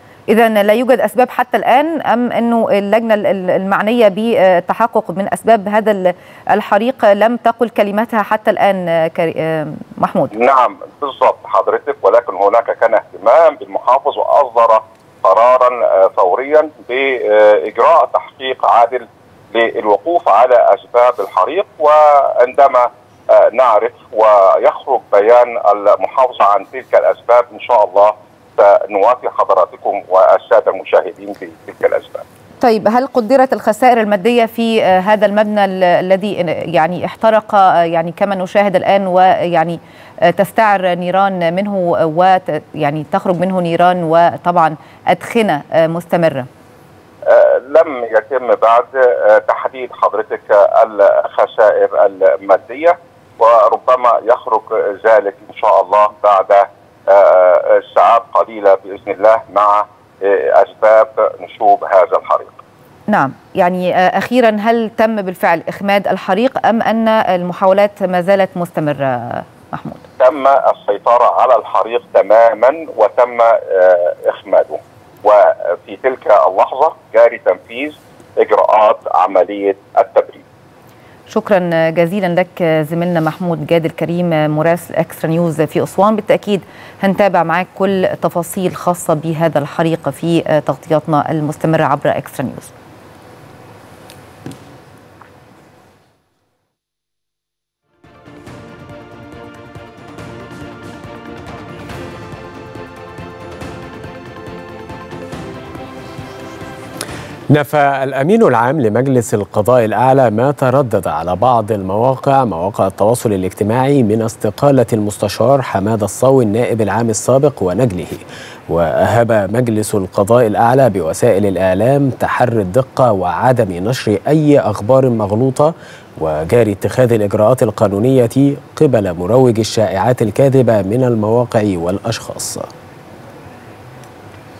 اذا لا يوجد أسباب حتى الآن أم أنه اللجنة المعنية بالتحقق من أسباب هذا الحريق لم تقل كلمتها حتى الآن محمود نعم بالضبط حضرتك ولكن هناك كان اهتمام بالمحافظ وأصدر قرارا فوريا بإجراء تحقيق عادل للوقوف على أسباب الحريق وعندما نعرف ويخرج بيان المحافظة عن تلك الأسباب إن شاء الله سنوافي حضراتكم والسادة المشاهدين بتلك الأسباب. طيب هل قدرت الخسائر المادية في هذا المبنى الذي يعني احترق يعني كما نشاهد الآن ويعني تستعر نيران منه ويعني تخرج منه نيران وطبعا أدخنة مستمرة؟ لم يتم بعد تحديد حضرتك الخسائر المادية وربما يخرج ذلك إن شاء الله بعد ساعات قليلة بإذن الله مع أسباب نشوب هذا الحريق. نعم، يعني أخيرا هل تم بالفعل إخماد الحريق أم أن المحاولات ما زالت مستمرة محمود؟ تم السيطرة على الحريق تماما وتم إخماده. وفي تلك اللحظة جاري تنفيذ إجراءات عملية التبريد. شكرا جزيلا لك زميلنا محمود جاد الكريم مراسل إكسترا نيوز في أسوان. بالتأكيد هنتابع معاك كل تفاصيل خاصة بهذا الحريق في تغطياتنا المستمرة عبر إكسترا نيوز. نفى الأمين العام لمجلس القضاء الأعلى ما تردد على بعض المواقع مواقع التواصل الاجتماعي من استقالة المستشار حماد الصاوي النائب العام السابق ونجله. وأهب مجلس القضاء الأعلى بوسائل الإعلام تحري الدقة وعدم نشر أي أخبار مغلوطة وجاري اتخاذ الإجراءات القانونية قبل مروج الشائعات الكاذبة من المواقع والأشخاص.